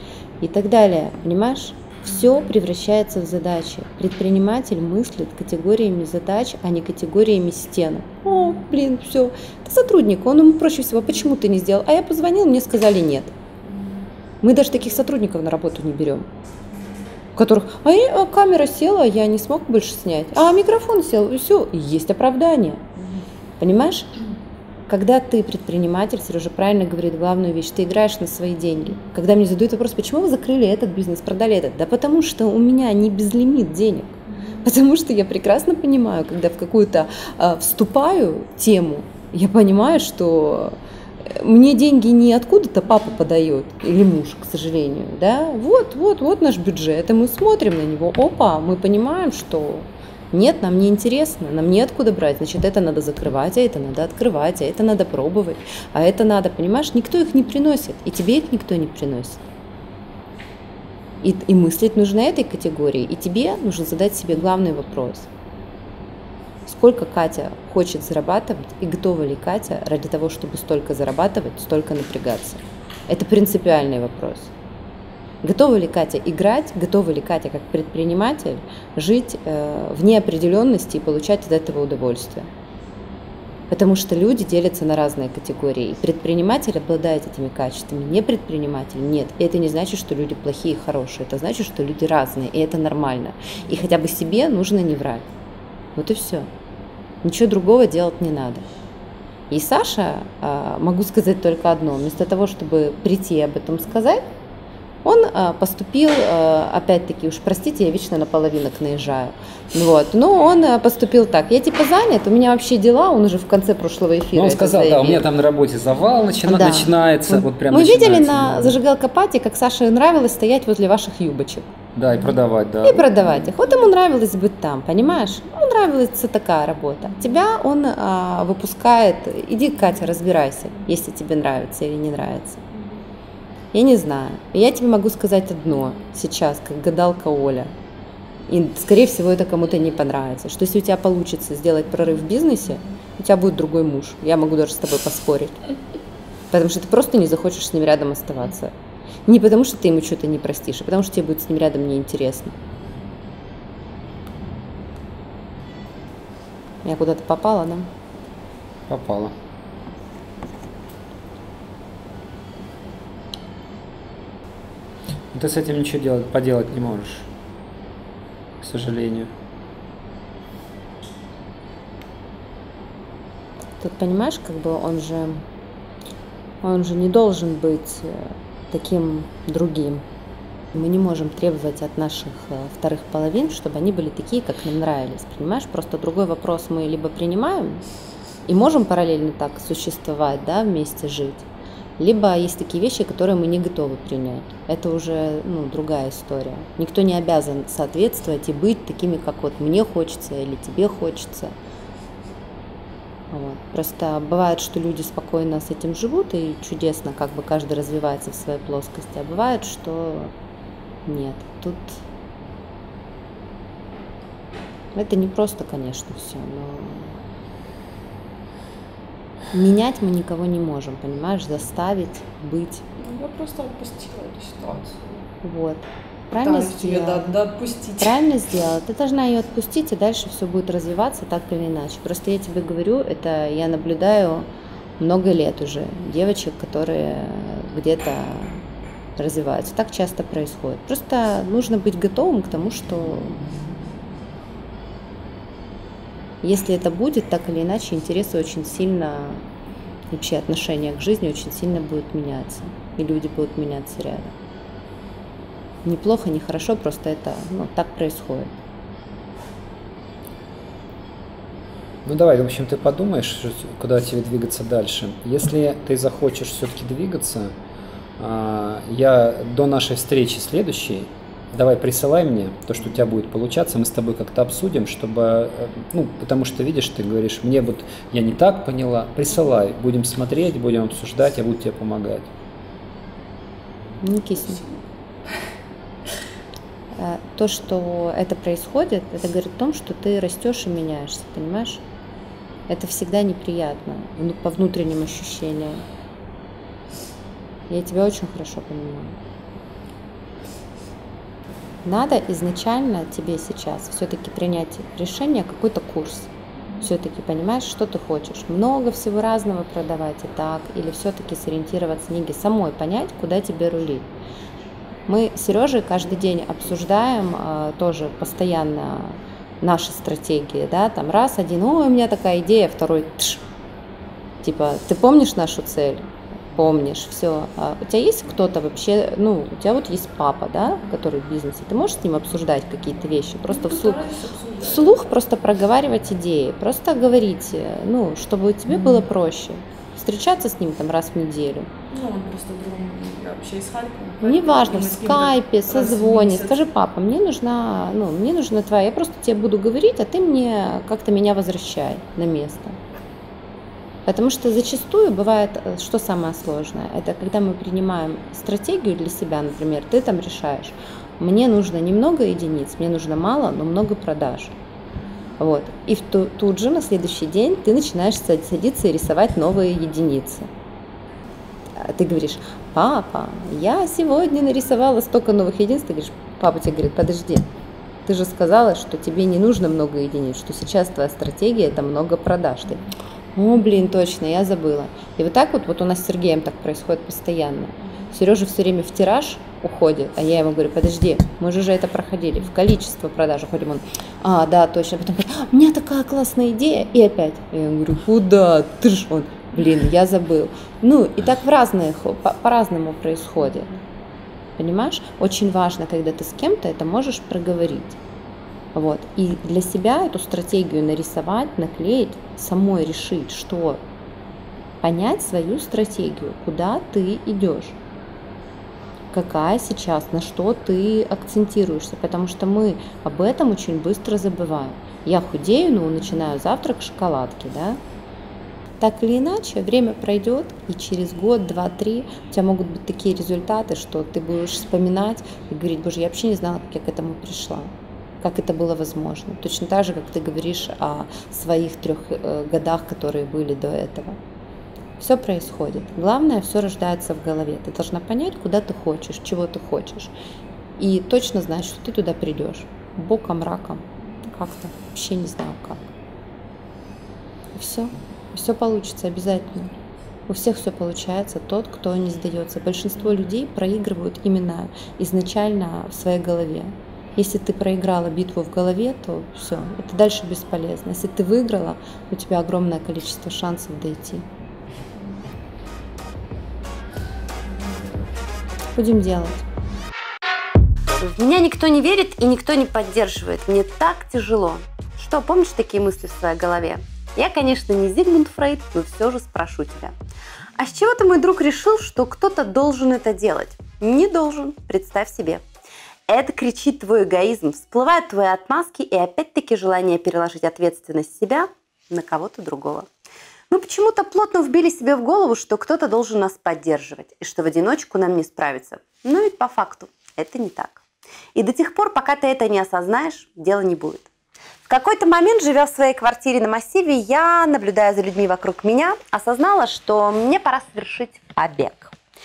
И так далее. Понимаешь? Все превращается в задачи. Предприниматель мыслит категориями задач, а не категориями стенок. О, блин, все. Это сотрудник, он ему проще всего, почему ты не сделал? А я позвонил, мне сказали нет. Мы даже таких сотрудников на работу не берем которых, а, а камера села, я не смог больше снять, а микрофон сел, и все, есть оправдание. Понимаешь? Когда ты предприниматель, Сережа правильно говорит главную вещь, ты играешь на свои деньги. Когда мне задают вопрос, почему вы закрыли этот бизнес, продали этот? Да потому что у меня не безлимит денег. Потому что я прекрасно понимаю, когда в какую-то э, вступаю тему, я понимаю, что мне деньги не откуда-то папа подает, или муж, к сожалению, да, вот, вот, вот наш бюджет, и мы смотрим на него, опа, мы понимаем, что нет, нам не интересно, нам неоткуда брать, значит, это надо закрывать, а это надо открывать, а это надо пробовать, а это надо, понимаешь, никто их не приносит, и тебе их никто не приносит. И, и мыслить нужно этой категории, и тебе нужно задать себе главный вопрос – сколько Катя хочет зарабатывать и готова ли Катя ради того, чтобы столько зарабатывать, столько напрягаться. Это принципиальный вопрос. Готова ли Катя играть, готова ли Катя как предприниматель жить э, в неопределенности и получать от этого удовольствие. Потому что люди делятся на разные категории. предприниматель обладает этими качествами, не предприниматель нет. И это не значит, что люди плохие и хорошие. Это значит, что люди разные, и это нормально. И хотя бы себе нужно не врать. Вот и все. Ничего другого делать не надо. И Саша, а, могу сказать только одно, вместо того, чтобы прийти об этом сказать, он а, поступил, а, опять-таки, уж простите, я вечно на половинок наезжаю. Вот. Но он а, поступил так. Я типа занят, у меня вообще дела, он уже в конце прошлого эфира. Ну, он сказал, да, заявил. у меня там на работе завал начина- Да. начинается, вот прям Мы видели начинается, на да. зажигалка пати, как Саше нравилось стоять возле ваших юбочек Да, и продавать, да. и продавать их. Вот ему нравилось быть там, понимаешь? Ему нравится такая работа. Тебя он а, выпускает. Иди, Катя, разбирайся, если тебе нравится или не нравится. Я не знаю. Я тебе могу сказать одно сейчас, как гадалка Оля. И, скорее всего, это кому-то не понравится. Что если у тебя получится сделать прорыв в бизнесе, у тебя будет другой муж. Я могу даже с тобой поспорить. Потому что ты просто не захочешь с ним рядом оставаться. Не потому, что ты ему что-то не простишь, а потому что тебе будет с ним рядом неинтересно. Я куда-то попала, да? Попало. Но Ты с этим ничего делать, поделать не можешь, к сожалению. Тут понимаешь, как бы он же, он же не должен быть э, таким другим. Мы не можем требовать от наших э, вторых половин, чтобы они были такие, как нам нравились. Понимаешь? Просто другой вопрос мы либо принимаем и можем параллельно так существовать, да, вместе жить, либо есть такие вещи, которые мы не готовы принять. Это уже ну, другая история. Никто не обязан соответствовать и быть такими, как вот мне хочется или тебе хочется. Вот. Просто бывает, что люди спокойно с этим живут и чудесно, как бы каждый развивается в своей плоскости, а бывает, что нет. Тут это не просто, конечно, все, но менять мы никого не можем, понимаешь, заставить быть. Я просто отпустила эту ситуацию. Вот. Правильно тебе сделала? отпустить. Правильно сделала. Ты должна ее отпустить, и дальше все будет развиваться так или иначе. Просто я тебе говорю, это я наблюдаю много лет уже девочек, которые где-то развиваются. Так часто происходит. Просто нужно быть готовым к тому, что если это будет, так или иначе, интересы очень сильно, вообще отношение к жизни очень сильно будет меняться. И люди будут меняться рядом. Неплохо, нехорошо, просто это ну, так происходит. Ну давай, в общем, ты подумаешь, куда тебе двигаться дальше. Если ты захочешь все-таки двигаться, а, я до нашей встречи следующей, давай присылай мне то, что у тебя будет получаться, мы с тобой как-то обсудим, чтобы, э, ну, потому что, видишь, ты говоришь, мне вот, я не так поняла, присылай, будем смотреть, будем обсуждать, я буду тебе помогать. Не кисни. Э, То, что это происходит, это говорит о том, что ты растешь и меняешься, понимаешь? Это всегда неприятно вну- по внутренним ощущениям. Я тебя очень хорошо понимаю. Надо изначально тебе сейчас все-таки принять решение, какой-то курс. Все-таки понимаешь, что ты хочешь. Много всего разного продавать и так, или все-таки сориентироваться книги, самой понять, куда тебе рулить. Мы с Сережей каждый день обсуждаем э, тоже постоянно наши стратегии, да, там раз один, ой, у меня такая идея, второй, тш. типа, ты помнишь нашу цель? Помнишь, все. А у тебя есть кто-то вообще, ну, у тебя вот есть папа, да, который в бизнесе, ты можешь с ним обсуждать какие-то вещи, просто вслух, вслух просто проговаривать идеи, просто говорить, э, ну, чтобы тебе было проще. Встречаться с ним там раз в неделю. Ну, он просто в другом, я вообще из Харькова. Неважно, в скайпе, созвоне. Скажи, папа, мне нужна, ну, мне нужна твоя. Я просто тебе буду говорить, а ты мне как-то меня возвращай на место. Потому что зачастую бывает, э, что самое сложное, это когда мы принимаем стратегию для себя, например, ты там решаешь, мне нужно немного единиц, мне нужно мало, но много продаж. Вот. И в ту- тут же на следующий день ты начинаешь сад- садиться и рисовать новые единицы. А Ты говоришь, папа, я сегодня нарисовала столько новых единиц. Ты говоришь, папа тебе говорит, подожди, ты же сказала, что тебе не нужно много единиц, что сейчас твоя стратегия это много продаж. Ты, О, блин, точно, я забыла. И вот так вот, вот у нас с Сергеем так происходит постоянно. Сережа все время в тираж уходит, а я ему говорю, подожди, мы же уже это проходили, в количество продаж уходим. Он, а, да, точно. Потом говорит, «А, у меня такая классная идея, и опять. Я говорю, куда? Ты ж он, блин, я забыл. Ну, и так в разных, по- по-разному происходит. Понимаешь? Очень важно, когда ты с кем-то это можешь проговорить. Вот. И для себя эту стратегию нарисовать, наклеить, самой решить, что понять свою стратегию, куда ты идешь какая сейчас, на что ты акцентируешься, потому что мы об этом очень быстро забываем. Я худею, но начинаю завтрак шоколадки, да? Так или иначе, время пройдет, и через год, два, три у тебя могут быть такие результаты, что ты будешь вспоминать и говорить, боже, я вообще не знала, как я к этому пришла как это было возможно. Точно так же, как ты говоришь о своих трех э, годах, которые были до этого. Все происходит. Главное, все рождается в голове. Ты должна понять, куда ты хочешь, чего ты хочешь. И точно знать, что ты туда придешь. Боком, раком. Как-то. Вообще не знаю как. И все. Все получится обязательно. У всех все получается, тот, кто не сдается. Большинство людей проигрывают именно изначально в своей голове. Если ты проиграла битву в голове, то все, это дальше бесполезно. Если ты выиграла, у тебя огромное количество шансов дойти. Будем делать. В меня никто не верит и никто не поддерживает. Мне так тяжело. Что, помнишь такие мысли в своей голове? Я, конечно, не Зигмунд Фрейд, но все же спрошу тебя. А с чего ты, мой друг, решил, что кто-то должен это делать? Не должен, представь себе. Это кричит твой эгоизм, всплывают твои отмазки и опять-таки желание переложить ответственность себя на кого-то другого. Мы почему-то плотно вбили себе в голову, что кто-то должен нас поддерживать, и что в одиночку нам не справиться. Но ведь по факту это не так. И до тех пор, пока ты это не осознаешь, дела не будет. В какой-то момент, живя в своей квартире на массиве, я, наблюдая за людьми вокруг меня, осознала, что мне пора совершить побег.